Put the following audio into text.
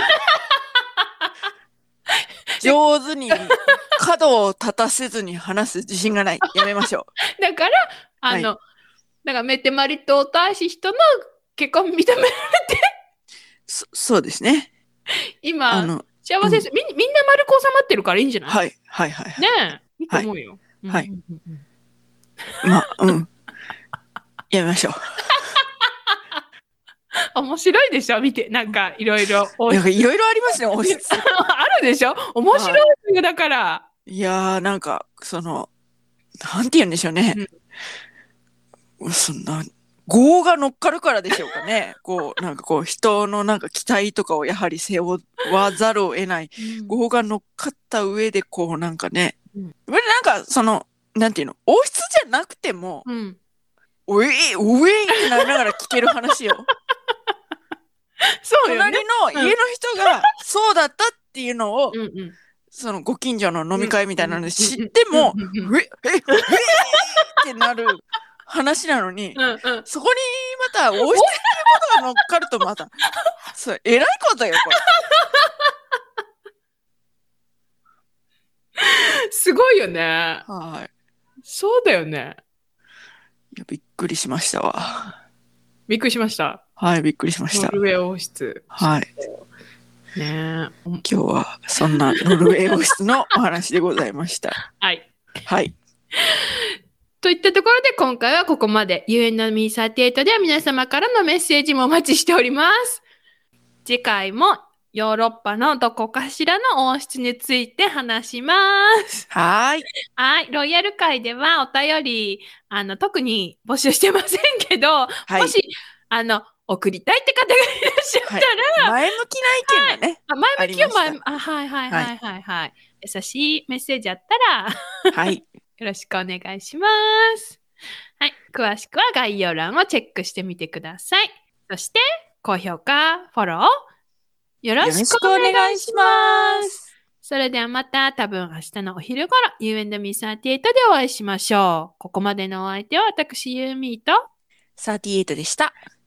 上手に角を立たせずに話す自信がない。やめましょだから、あの、だからメテマリと大使人の結婚認め、う。そそうですね。あ今、の、幸せです、みん。みんな丸く収まってるからいいんじゃないはいはいはいはい。ねえ、いいと思うよ。はい うんうんうんまあ、うん。やめましょ面白いでしょ見て、なんかいろいろ。う。 王なんか室いろいろありますね、王室。あるでしょ面白いのよだから。いやー、なんか、その、なんて言うんでしょうね。そんな、業が乗っかるからでしょうかね。 こう、なんかこう、人のなんか期待とかをやはり背負わざるを得ない。業が乗っかった上で、こう、なんかね。うんこれなんか、その、なんていうの、王室じゃなくても、うん。おえい、おえいってなりながら聞ける話 よ。そうよ隣ね。の家の人が、そうだったっていうのを、うんうんそのご近所の飲み会みたいなので知ってうんも、うんえ、うんえ、え、えってなる話なのに、うんうん。そこにまた、王室っていうことが乗っかるとまた、それ、えらいことよ、これ。すごいよね。はい。そうだよね。いや、びっくりしましたわ。びっくりしました。はい、びっくりしましノた。ルウェー王室。はい。ねえ。今日は、そんなノルウェー王室のお話でございました。はい。はい。といったところで今回はここまで。ゆうのみ38では皆様からのメッセージもお待ちしております。次回もヨーロッパのどこかしらの王室について話します。はい。はい。ロイヤル会ではお便り、あの、特に募集してませんけど、はいも。し、あの、送りたいって方がいらっしゃったら、前向きな意見がね。あ前向きをあ前り向あ、はいはいはいはいはい。優しいメッセージあったら、 はい。よろしくお願いします。はい。詳しくは概要欄をチェックしてみてください。そして、高評価、フォロー、よろしくお願いします。それではまた多分明日のお昼頃、You and me38 でお会いしましょう。ここまでのお相手は私、ユーミーと、 38でした。バ